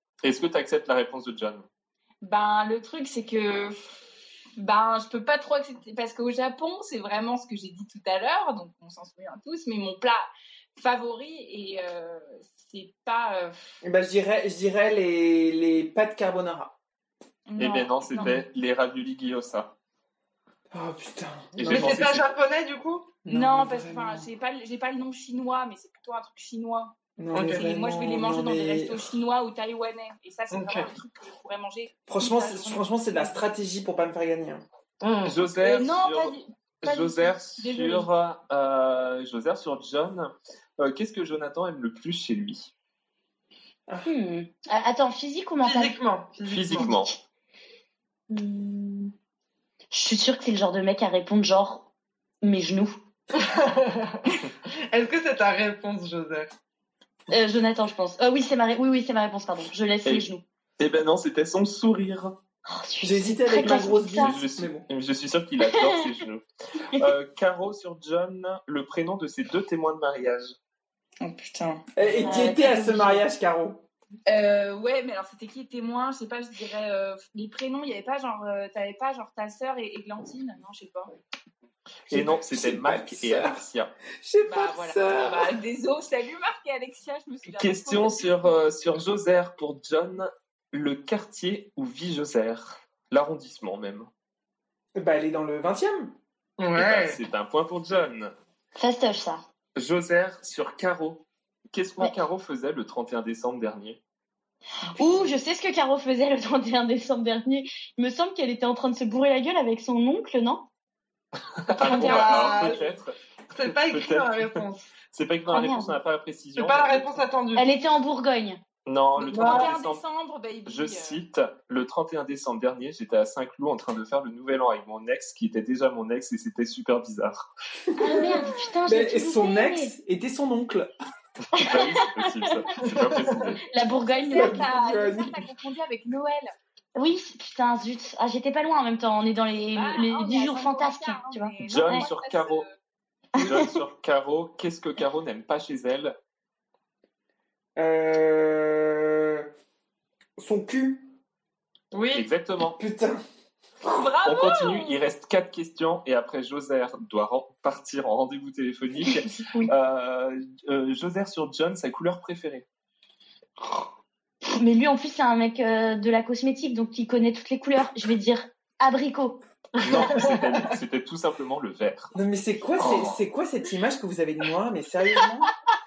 Est-ce que tu acceptes la réponse de John Ben, le truc, c'est que ben, je peux pas trop accepter parce qu'au Japon, c'est vraiment ce que j'ai dit tout à l'heure, donc on s'en souvient tous, mais mon plat favori et euh, c'est pas. euh, bah, je dirais, je dirais les, les pâtes carbonara. Eh bien non, non. c'était les raviolis gyoza. Oh putain. Et Non, j'ai Mais pensé c'est pas que- japonais du coup Non, mais parce que vraiment. enfin, j'ai pas, le- j'ai pas le nom chinois, mais c'est plutôt un truc chinois. Non, mais Ok. Et moi, je vais les vraiment, manger dans non, des mais- restos chinois ou taïwanais. Et ça, c'est Ok. vraiment un truc que je pourrais manger. Franchement, toute la c'est, journée. franchement, c'est de la stratégie pour pas me faire gagner. hein. Mmh. Joseph, Euh, non, sur- pas du- pas du Joseph tout. Désolée. sur, euh, Joseph sur John. Euh, Qu'est-ce que Jonathan aime le plus chez lui Hmm. Euh, Attends, physique ou mental Physiquement. Physiquement. Hmm. Je suis sûre que c'est le genre de mec à répondre genre mes genoux. Est-ce que c'est ta réponse, Joseph Euh, Jonathan, je pense. Euh, oui, c'est ma, ré- oui, oui, c'est ma réponse, pardon. Je laisse Et- les genoux. Eh ben non, c'était son sourire. Oh, tu- J'hésitais c'est très avec ma classique, grosse ça. bite. Je suis, Mais bon. je suis sûr qu'il adore ses genoux. Euh, Caro sur John, le prénom de ses deux témoins de mariage. Oh putain. Et, et tu Ouais, étais à c'est ce obligé. mariage, Caro Euh, ouais, mais alors c'était qui les témoins Je sais pas, je dirais euh, les prénoms. Il y avait pas genre, euh, t'avais pas genre ta sœur et, et Glantine Non, je sais pas. Et non, J'ai c'était pas Mac de et sœur. Alexia. J'ai Bah pas de voilà. sœur. Bah, désolé, salut Marc et Alexia, je me souviens. Question pas. sur, euh, sur Joseph pour John, le quartier où vit Joseph L'arrondissement même. Bah, elle est dans le 20 e Eh ben, Ouais. C'est un point pour John. Ça se touche, ça. Joseph sur Caro. Qu'est-ce que Ouais. Caro faisait le 31 décembre dernier Ouh, je sais ce que Caro faisait le 31 décembre dernier. Il me semble qu'elle était en train de se bourrer la gueule avec son oncle, non Ah bon, Ah. alors peut-être. C'est pas écrit dans la réponse. C'est pas que dans la Ah, merde. réponse, on n'a pas la précision. C'est pas la réponse attendue. Elle était en Bourgogne. Non, le Le 31 31 décembre. décembre, baby. Je cite, le 31 décembre dernier, j'étais à Saint-Cloud en train de faire le nouvel an avec mon ex qui était déjà mon ex et c'était super bizarre. Ah merde, putain, Bah, j'ai et tout son loupé. ex était son oncle. Bah oui, c'est possible ça. C'est pas précisé. La Bourgogne, T'as ouais. Bourgogne. Euh, t'as confondu avec Noël. Oui, c'est- putain, zut. Ah, j'étais pas loin en même temps. On est dans les, Ah, les ah, on est 10 à jours Saint-Valentin, fantasques, hein, tu vois. mais John non, sur ça, Caro. c'est, euh, John sur Caro, qu'est-ce que Caro n'aime pas chez elle Euh... Son cul. Oui. Exactement. Putain. On Bravo continue, il reste quatre questions et après Joser doit ren- partir en rendez-vous téléphonique. Oui. Euh, euh, Joser sur John, sa couleur préférée. Mais lui, en plus, c'est un mec euh, de la cosmétique, donc il connaît toutes les couleurs. Je vais dire abricot. Non, c'était- c'était tout simplement le vert. Non, mais c'est quoi, Oh. c'est, c'est quoi cette image que vous avez de moi Mais sérieusement